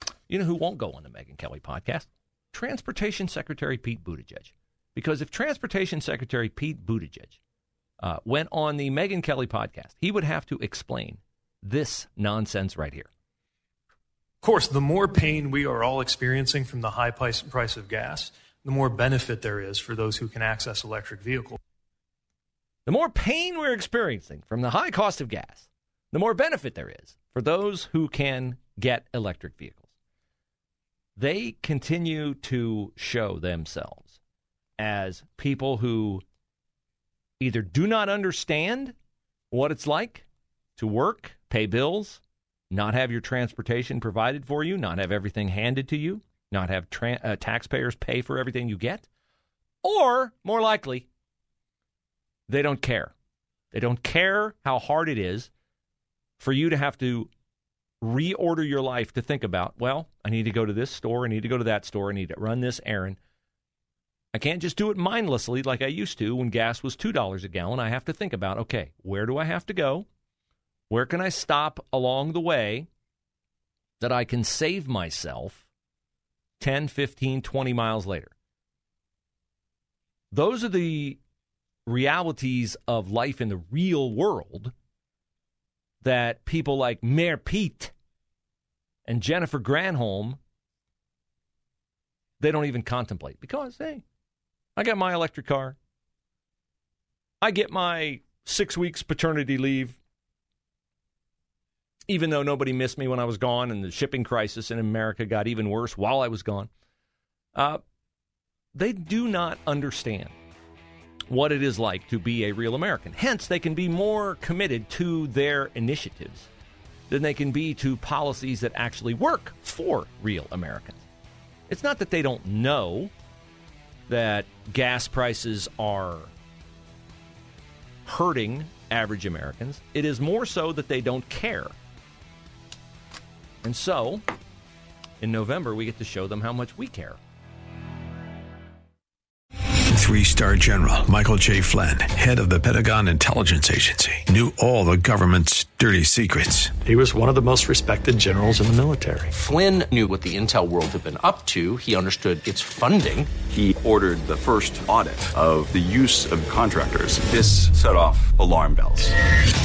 you know who won't go on the Megyn Kelly podcast? Transportation Secretary Pete Buttigieg. Because if Transportation Secretary Pete Buttigieg uh, went on the Megyn Kelly podcast, he would have to explain this nonsense right here. Of course, the more pain we are all experiencing from the high price, price of gas, the more benefit there is for those who can access electric vehicles. The more pain we're experiencing from the high cost of gas, the more benefit there is for those who can get electric vehicles. They continue to show themselves as people who either do not understand what it's like to work, pay bills, not have your transportation provided for you, not have everything handed to you, not have tra- uh, taxpayers pay for everything you get, or more likely, they don't care. They don't care how hard it is for you to have to reorder your life to think about, well, I need to go to this store, I need to go to that store, I need to run this errand. I can't just do it mindlessly like I used to when gas was $2 a gallon. I have to think about, okay, where do I have to go? Where can I stop along the way that I can save myself 10, 15, 20 miles later? Those are the realities of life in the real world that people like Mayor Pete and Jennifer Granholm they don't even contemplate because hey, I got my electric car. I get my 6 weeks paternity leave even though nobody missed me when I was gone and the shipping crisis in America got even worse while I was gone. Uh, they do not understand what it is like to be a real American. Hence, they can be more committed to their initiatives than they can be to policies that actually work for real Americans. It's not that they don't know that gas prices are hurting average Americans, it is more so that they don't care. And so, in November, we get to show them how much we care. Three star general Michael J. Flynn, head of the Pentagon Intelligence Agency, knew all the government's dirty secrets. He was one of the most respected generals in the military. Flynn knew what the intel world had been up to. He understood its funding. He ordered the first audit of the use of contractors. This set off alarm bells.